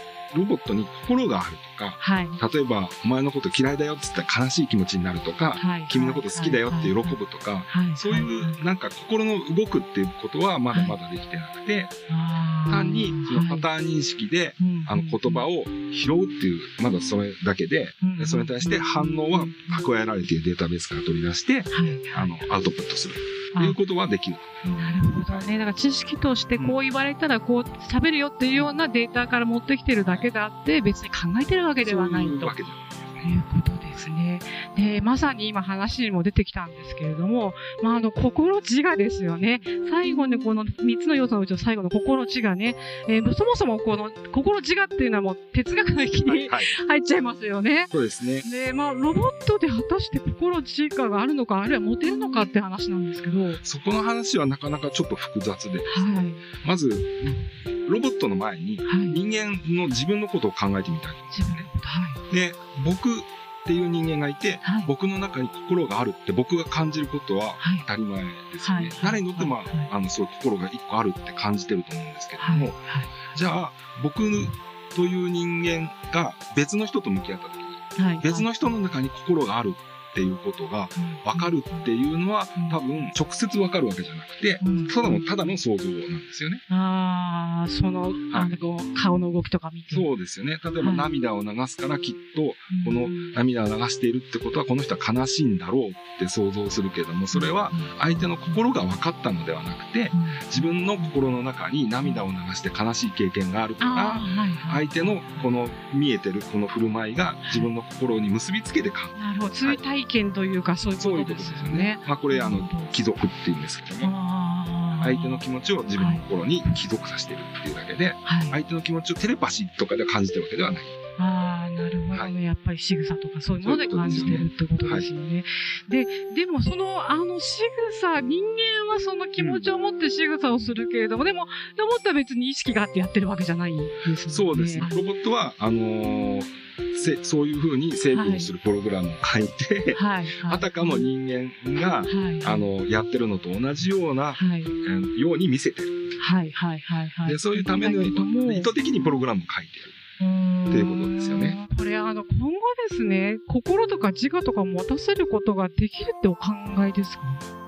ロボットに心があるとか、はい。例えば、お前のこと嫌いだよって言ったら悲しい気持ちになるとか、はい。君のこと好きだよって喜ぶとか、はい。そういうなんか心の動くっていうことはまだまだできてなくて、単にそのパターン認識で、あの言葉を拾うっていう、まだそれだけで、でそれに対して反応は蓄えられているデータベースから取り出して、はい。あの、アウトプットする。ということはできる。なるほどね。だから知識としてこう言われたらこう喋るよっていうようなデータから持ってきてるだけであって別に考えてるわけではないとそういうわけではいうことですね。で、まさに今話にも出てきたんですけれども、まあ、あの、心自我ですよね。最後にこの3つの要素のうちの最後の心自我ね。えーそもそもこの心自我っていうのはもう哲学の域にはい。入っちゃいますよね。そうですね。で、まあ、ロボットで果たして心自我があるのか、あるいは持てるのかって話なんですけど。はい。そこの話はなかなかちょっと複雑で、まず、ロボットの前にはい。人間の自分のことを考えてみたいと思うんですね。自分のこと。はい。で、僕っていう人間がいて、はい。僕の中に心があるって僕が感じることははい。当たり前ですよね。はい誰にとっても、はいあの、そう心が一個あるって感じてると思うんですけれどはい。も、はい。じゃあ、僕という人間が別の人と向き合った時に、はい。別の人の中に心があるっていうことが分かるっていうのは、多分直接分かるわけじゃなくて、ただの、ただの想像なんですよね。ああ、その、あの、顔の動きとか見て。そうですよね。例えば涙を流すからきっと、この涙を流しているってことは、この人は悲しいんだろうって想像するけども、それは相手の心が分かったのではなくて、自分の心の中に涙を流して悲しい経験があるから、相手のこの見えてるこの振る舞いが自分の心に結びつけて感なるほど。追体験というか、そういうことですよね。まあこれ、あの、貴族って言うんですけども。相手の気持ちを自分の心に帰属させてるっていうだけで、はい、相手の気持ちをテレパシーとかで感じてるわけではない。ああ、なるほどね、はい。やっぱり仕草とかそういうもので感じてるってことですよね。で、でもその、あの仕草、人間はその気持ちを持って仕草をするけれども、うん、でも、でもったら別に意識があってやってるわけじゃないんですよね。そうです。ロボットは、あのーせそういうふうに制御するプログラムを書いて、はい あたかも人間が、はい、あのやってるのと同じような、はい、ように見せてる。はいはいはいはい、でそういうための意図的にプログラムを書いてる。っていうことですよね。これあの今後ですね、心とか自我とか持たせることができるってお考えですか？